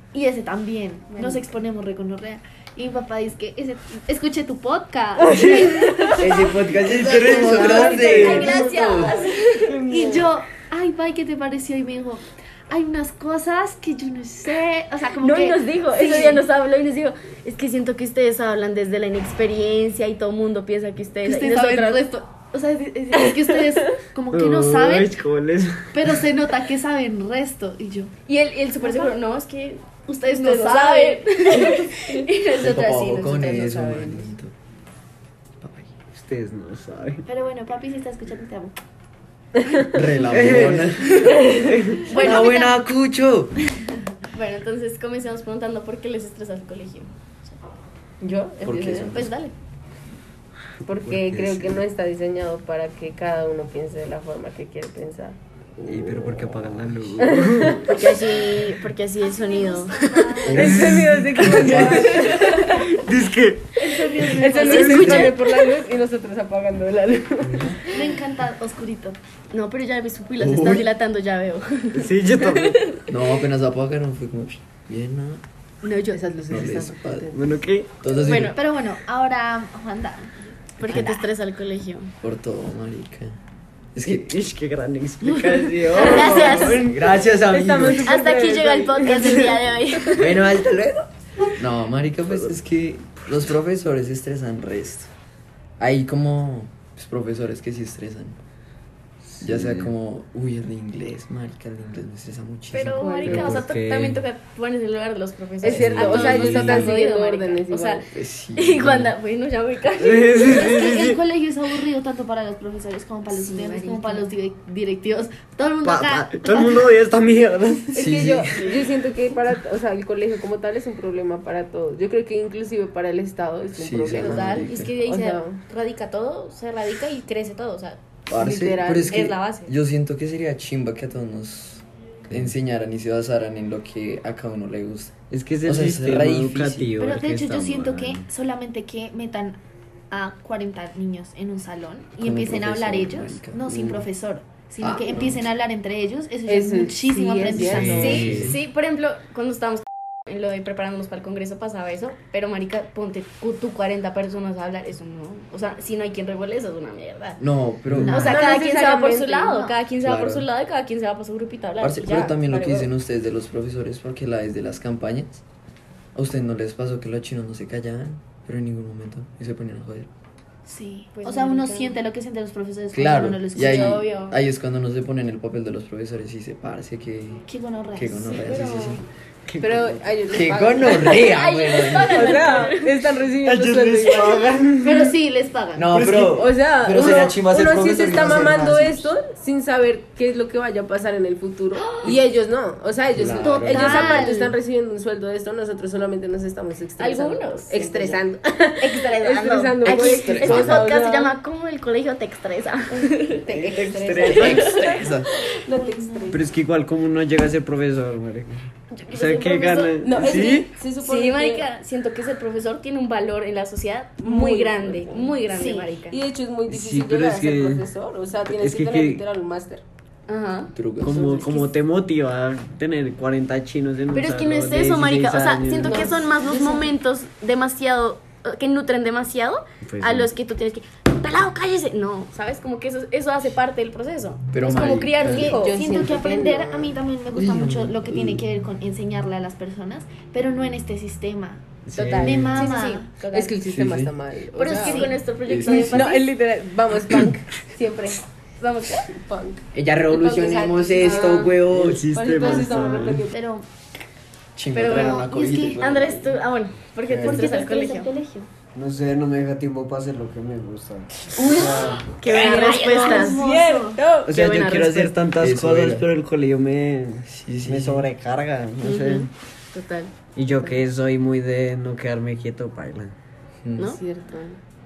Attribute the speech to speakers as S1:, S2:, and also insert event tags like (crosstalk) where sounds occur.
S1: Y ese también, nos exponemos reconorrea. Y mi papá dice que ese, escuché tu podcast.
S2: (laughs) Ese podcast es expreso,
S1: Ay,
S2: grande.
S1: gracias. Y yo, ay, bye, ¿qué te pareció? Y me dijo, hay unas cosas que yo no sé. O sea, como
S3: No,
S1: que.
S3: y nos dijo,
S1: Sí.
S3: ese día nos habló y nos dijo, es que siento que ustedes hablan desde la inexperiencia y todo el mundo piensa que
S1: que
S3: ustedes... y
S1: Ustedes saben
S3: nosotras-
S1: resto. O sea, es, es- es que ustedes como que no saben,
S2: ¿Cómo les?
S1: pero se nota que saben resto. Y yo,
S3: Y él, él súper seguro, no, es que
S1: ustedes no
S3: ustedes no
S1: saben.
S3: saben. (laughs) y
S2: El papá
S3: nosotras sí,
S2: bocón
S3: nosotras no
S2: eso,
S3: sabemos.
S2: manito. Papi, ustedes no saben.
S1: Pero bueno, papi, si está escuchando, te amo.
S2: Relambona.
S3: Bueno,
S2: Buena, buena, cucho.
S3: Bueno, entonces comencemos preguntando por qué les estresa el colegio.
S4: Yo,
S2: ¿Por qué?
S4: empiezo
S3: Pues dale.
S4: yo.
S2: Porque
S4: porque creo
S2: sí.
S4: que no está diseñado para que cada uno piense de la forma que quiere (laughs) pensar.
S5: ¿Y pero por qué apagan la luz?
S3: Porque así, porque así el sonido.
S5: Dice que
S4: Eso no
S3: ¿Se
S4: se
S3: escucha?
S4: esconde por la luz y nosotros apagando la luz.
S1: Me encanta oscurito.
S3: No, pero ya mis pupilas se están
S2: Uy.
S3: dilatando, ya (laughs) veo.
S5: Sí, yo también.
S2: No, apenas apagaron, fue como. Bien, no.
S3: No, yo.
S2: No les pasa.
S5: Bueno, ¿qué?
S2: Entonces,
S3: Bueno,
S1: Pero bueno, ahora, Juanda.
S3: ¿Por qué te estresa el colegio? (laughs)
S2: Por todo, marica. Es que.
S5: (laughs) Ish, qué gran (laughs) explicación.
S3: Gracias.
S2: Gracias,
S4: Estamos
S2: amigos.
S4: súper
S3: Hasta aquí
S4: breves
S3: llega el
S4: hoy.
S3: podcast del día de hoy.
S2: Bueno, hasta luego. No, marica, pues es que los profesores se estresan resto. Hay como pues, profesores que se estresan. Ya sea como, uy, el de inglés, marica, el de inglés me estresa muchísimo. pues,
S3: Pero, (laughs) marica,
S5: Pero
S3: o sea,
S5: ¿por
S3: to-
S5: qué?
S3: también toca ponerse en el lugar de los profesores.
S4: Es
S2: cierto,
S3: A
S2: o
S3: todos
S2: sea,
S3: nos
S2: ellos
S3: están
S2: están
S3: jodiendo,
S4: siguiendo
S3: marica.
S4: órdenes
S3: O sea,
S4: igual.
S2: Pues, sí,
S3: (laughs) y cuando, bueno, ya me callo.
S5: Sí, sí,
S1: Es
S5: sí,
S1: que
S5: sí.
S1: el colegio es aburrido tanto para los profesores como para los
S3: Sí,
S1: estudiantes, como
S3: marica.
S1: para los direc- directivos. Todo el mundo
S5: Pa-
S1: acá.
S5: pa- Todo el mundo odia esta mierda.
S4: Es
S2: Sí,
S4: que
S2: sí.
S4: yo, yo siento que para, o sea, el colegio como tal es un problema para todos. Yo creo que inclusive para el Estado es un
S2: Sí,
S4: problema.
S2: sí.
S3: Total, y es que de ahí
S4: O
S3: se
S4: sea-
S3: radica todo, se radica y crece todo, o sea.
S2: Parce,
S4: Literal,
S2: pero es, que
S3: es la base.
S2: Yo siento que sería chimba que a todos nos enseñaran y se basaran en lo que a cada uno le gusta.
S5: Es que es
S2: O
S5: el
S2: sea, es
S5: sistema
S2: re difícil.
S5: educativo.
S1: Pero
S5: el
S1: de
S5: que
S1: hecho yo
S5: está
S1: siento
S5: mal.
S1: que solamente que metan a 40 niños en un salón y
S2: Con un
S1: empiecen a hablar
S2: profesor,
S1: ellos,
S2: marica.
S1: no sin
S2: Mm.
S1: profesor, sino
S2: Ah,
S1: que
S2: no.
S1: empiecen a hablar entre ellos, eso ya es
S4: Eso
S1: muchísimo
S4: sí es
S1: aprendizaje.
S4: cierto.
S3: Sí,
S2: Sí.
S3: sí, por ejemplo, cuando estábamos en lo de preparándonos para el congreso pasaba eso, pero marica, ponte cu- tú 40 personas a hablar, eso no. O sea, si no hay quien revuelve, eso es una mierda.
S2: No, pero.
S1: No.
S3: O sea,
S4: No
S3: cada quien se va por su
S4: necesariamente,
S3: lado,
S1: no.
S3: cada quien se va por
S2: Claro.
S3: su lado y cada quien se va por su grupito a hablar.
S2: Parce,
S3: ya,
S2: pero también lo
S3: vale,
S2: que
S3: huevo.
S2: dicen ustedes de los profesores, porque la vez de las campañas, a ustedes no les pasó que los chinos no se callaban, pero en ningún momento, y se ponían a joder.
S1: Sí.
S3: Pues
S1: o sea, uno
S3: marica.
S1: siente lo que sienten los profesores
S2: Claro,
S1: cuando uno lo
S2: y ahí,
S1: escucha.
S3: obvio.
S2: ahí es cuando no se pone en el papel de los profesores y se parece que...
S1: Qué gonorrea.
S2: Que gonorrea, sí, sí, sí.
S4: Pero a ellos les
S2: ¡Qué
S4: pagan.
S2: gonorrea,
S3: Ay, les
S2: güey!
S3: pagan.
S4: (laughs) O sea, están recibiendo
S5: Ellos
S4: sueldo
S5: les
S4: igual.
S5: (laughs) pagan.
S1: Pero sí, les pagan.
S2: No,
S5: Pero es
S2: pero.
S4: O sea,
S2: pero
S4: uno,
S2: sería chimba ser
S4: uno sí se
S2: profesor y
S4: está
S2: no ser
S4: mamando
S2: nazi.
S4: esto sin saber qué es lo que vaya a pasar en
S3: (gasps)
S4: el futuro. Y ellos no. O sea, ellos,
S2: Claro.
S4: ellos
S1: Total.
S4: aparte están recibiendo un sueldo de esto, nosotros solamente nos estamos estresando.
S3: Algunos.
S4: Estresando.
S3: Estresando.
S4: Estresando,
S3: Aquí,
S4: güey,
S3: este
S4: estresando.
S3: podcast se llama ¿Cómo el colegio te estresa?
S5: Te
S2: Extresa.
S4: no te estreses.
S5: Pero es que igual como uno llega a ser profesor, marica. O sea,
S3: ser
S5: ¿qué
S3: profesor-
S5: gana?
S4: No, es
S5: ¿Sí?
S4: que se supone
S3: Sí,
S4: que-
S3: marica, siento que ser profesor tiene un valor en la sociedad muy,
S4: Muy
S3: grande,
S4: fuerte.
S3: muy grande,
S1: Sí.
S3: marica.
S4: Y de hecho es muy
S5: Sí,
S4: difícil
S5: pero
S4: llegar
S5: es
S4: a ser
S5: que-
S4: profesor. O sea, tienes
S5: es
S4: que,
S5: que-
S4: tener
S5: que-
S4: literal un máster.
S3: Ajá.
S2: Trucos.
S5: Como, como te motiva a tener 40 chinos en un
S3: Pero es que no es
S5: salón de
S3: eso, marica. O
S5: 16
S3: sea,
S5: años,
S3: siento
S5: ¿no?
S3: que son más los momentos demasiado eh, que nutren demasiado
S5: Pues
S3: a
S5: sí.
S3: los que tú tienes que pelado cállese no sabes como que eso eso hace parte del proceso
S2: Pero,
S3: es como
S2: marica,
S3: criar un
S2: yo
S3: hijo
S1: Yo siento
S4: siento
S1: que
S4: que
S1: aprender,
S4: no.
S1: a mí también me gusta
S2: Uy,
S1: mucho lo que tiene
S2: uy.
S1: que ver con enseñarle a las personas, pero no en este sistema.
S5: Sí.
S1: Me mama.
S3: Sí, sí, sí, total.
S4: Es que el sistema
S2: sí.
S4: está mal. o
S3: pero es
S4: sea-
S3: que con nuestro proyecto
S2: sí,
S3: de
S2: sí.
S3: paz-
S4: No, es literal. Vamos,
S2: (laughs)
S4: punk. Siempre.
S3: vamos
S4: Punk.
S2: Ella revolucionemos
S4: Entonces,
S2: esto,
S4: ah.
S2: huevón.
S5: El sistema
S4: Entonces,
S5: está
S4: estamos
S5: mal.
S4: repitiendo.
S1: Pero,
S2: Chingo,
S3: Pero
S2: traer
S1: bueno,
S2: una
S1: y es
S2: cobijita
S1: que,
S2: y todo.
S3: Andrés tú ah bueno porque tú
S2: ¿Por qué
S3: entras
S1: ¿por
S3: al
S1: qué te
S3: colegio
S1: al colegio?
S5: No sé, no me deja tiempo para hacer lo que me gusta.
S3: qué buena
S1: Pues
S3: respuesta
S4: ¡Cierto!
S5: O sea, yo
S3: buena
S5: quiero hacer
S3: respuesta.
S5: tantas
S2: Eso
S5: cosas,
S2: era.
S5: pero el colegio me,
S2: Sí, sí,
S5: me
S2: sí.
S5: sobrecarga, no sé.
S3: total
S5: Y yo que soy muy de no quedarme quieto, paila.
S3: no
S4: Cierto.